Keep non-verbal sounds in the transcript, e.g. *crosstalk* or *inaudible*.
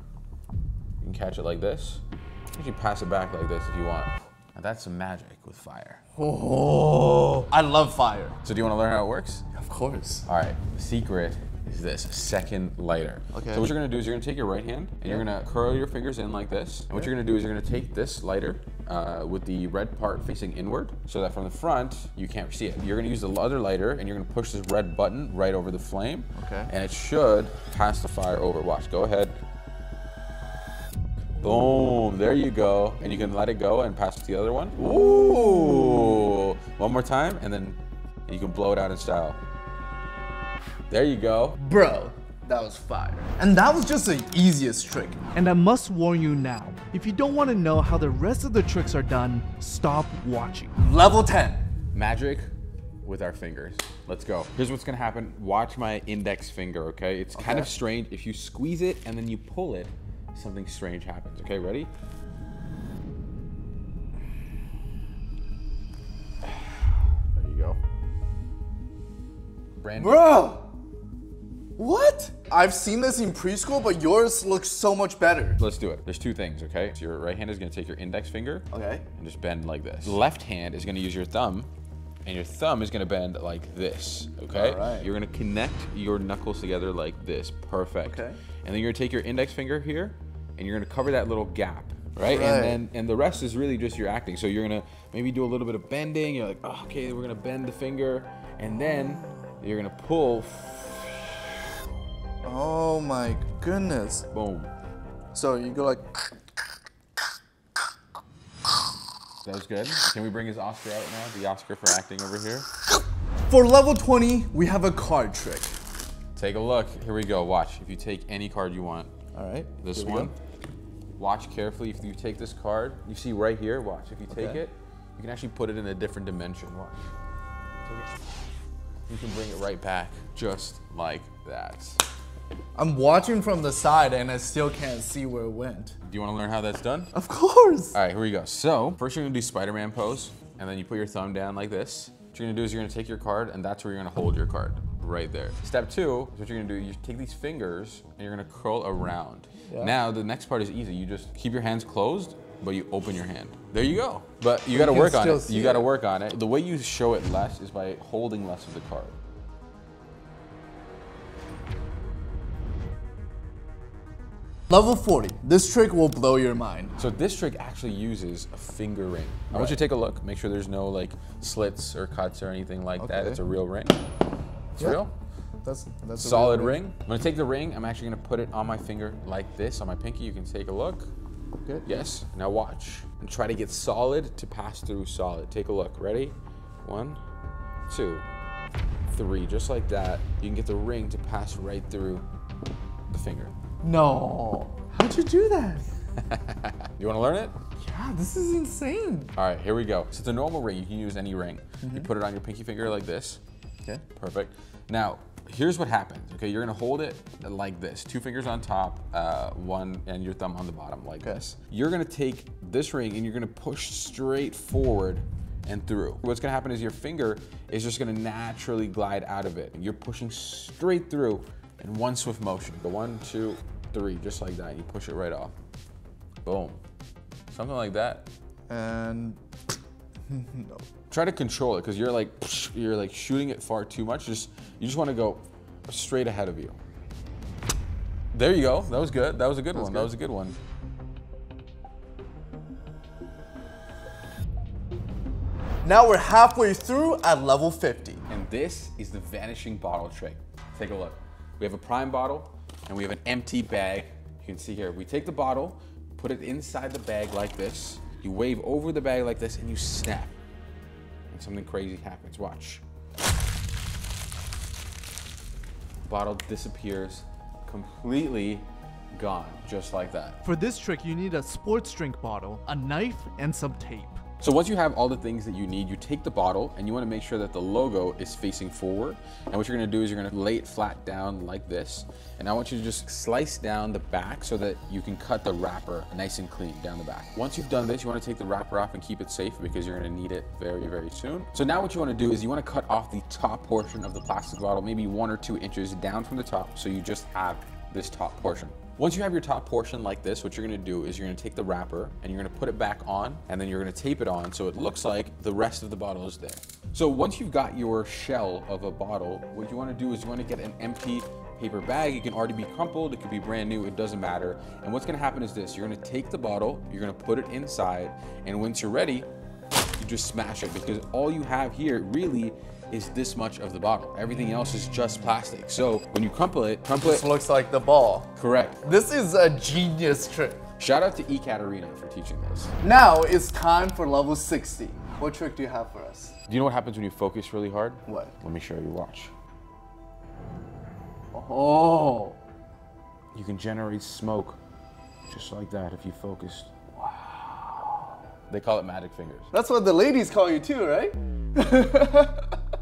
you can catch it like this. You can pass it back like this if you want. Now that's some magic with fire. Oh, I love fire. So do you want to learn how it works? Of course. All right, the secret is this, second lighter. Okay. So what you're gonna do is you're gonna take your right hand and you're gonna curl your fingers in like this. And what you're gonna do is you're gonna take this lighter uh, with the red part facing inward so that from the front, you can't see it. You're gonna use the other lighter and you're gonna push this red button right over the flame. Okay. And it should pass the fire over. Watch, go ahead. Boom, there you go. And you can let it go and pass to the other one. Ooh, one more time and then you can blow it out in style. There you go. Bro, that was fire. And that was just the easiest trick. And I must warn you now, if you don't want to know how the rest of the tricks are done, stop watching. Level 10. Magic with our fingers. Let's go. Here's what's gonna happen. Watch my index finger, okay? It's kind of strange. If you squeeze it and then you pull it, something strange happens. Okay, ready? Brandon. Bro! What? I've seen this in preschool, but yours looks so much better. Let's do it. There's two things, okay? So your right hand is gonna take your index finger Okay. and just bend like this. Left hand is gonna use your thumb, and your thumb is gonna bend like this, okay? Alright. You're gonna connect your knuckles together like this. Perfect. Okay. And then you're gonna take your index finger here, and you're gonna cover that little gap, right? Right. And then and the rest is really just your acting. So you're gonna maybe do a little bit of bending. You're like, oh, okay, we're gonna bend the finger, and then you're gonna pull. Oh my goodness. Boom. So you go like, That was good. Can we bring his Oscar out now? The Oscar for acting over here. for level 20, we have a card trick. Take a look. Here we go. Watch. If you take any card you want, All right. this one. go. Watch carefully. If you take this card, you see right here. Watch. If you take Okay. it, you can actually put it in a different dimension. Watch. You can bring it right back, just like that. I'm watching from the side and I still can't see where it went. Do you want to learn how that's done? Of course. All right, here we go. So first you're gonna do Spider-Man pose, and then you put your thumb down like this. What you're gonna do is you're gonna take your card, and that's where you're gonna hold your card, right there. Step two is what you're gonna do. You take these fingers and you're gonna curl around. Yeah. Now the next part is easy. You just keep your hands closed, but you open your hand. There you go. But you gotta can work on it. You gotta it. work on it. The way you show it less is by holding less of the card. Level 40. This trick will blow your mind. So this trick actually uses a finger ring. I want you to take a look. Make sure there's no like slits or cuts or anything like that. It's a real ring. It's Yeah. real. That's that's a Solid real ring. I'm gonna take the ring. I'm actually gonna put it on my finger like this on my pinky. You can take a look. Good. Yes. Now watch and try to get solid to pass through solid. Take a look. Ready? One, two, three. Just like that. You can get the ring to pass right through the finger. No. How'd you do that? *laughs* You wanna learn it? Yeah, this is insane. All right, here we go. So it's a normal ring. You can use any ring. You mm-hmm. put it on your pinky finger like this. Okay. Perfect. Now, here's what happens. Okay, you're gonna hold it like this, two fingers on top, uh, one, and your thumb on the bottom like Okay. this. You're gonna take this ring and you're gonna push straight forward and through. What's gonna happen is your finger is just gonna naturally glide out of it. You're pushing straight through in one swift motion. Go one, two, three, just like that. You push it right off. Boom. Something like that. And *laughs* no. Try to control it because you're like you're like shooting it far too much. Just you just want to go straight ahead of you. There you go. That was good. That was a good one. That was a good one. Now we're halfway through at level 50. And this is the vanishing bottle trick. Take a look. We have a prime bottle and we have an empty bag. You can see here. We take the bottle, put it inside the bag like this. You wave over the bag like this and you snap. And something crazy happens. Watch. Bottle disappears, completely gone, just like that. For this trick, you need a sports drink bottle, a knife, and some tape. So once you have all the things that you need, you take the bottle and you wanna make sure that the logo is facing forward. And what you're gonna do is you're gonna lay it flat down like this. And I want you to just slice down the back so that you can cut the wrapper nice and clean down the back. Once you've done this, you wanna take the wrapper off and keep it safe because you're gonna need it very, very soon. So now what you wanna do is you wanna cut off the top portion of the plastic bottle, maybe one or two inches down from the top so you just have this top portion. Once you have your top portion like this, what you're gonna do is you're gonna take the wrapper and you're gonna put it back on and then you're gonna tape it on so it looks like the rest of the bottle is there. So once you've got your shell of a bottle, what you wanna do is you wanna get an empty paper bag. It can already be crumpled, it could be brand new, it doesn't matter. And what's gonna happen is this, you're gonna take the bottle, you're gonna put it inside, and once you're ready, you just smash it because all you have here really is this much of the bottle. Everything else is just plastic. So when you crumple it, crumple This it looks like the ball. correct. This is a genius trick. Shout out to Ekaterina for teaching this. Now it's time for level 60. What trick do you have for us? Do you know what happens when you focus really hard? What? Let me show you, watch. Oh, You can generate smoke just like that if you focused. They call it magic fingers. that's what the ladies call you too, right? *laughs*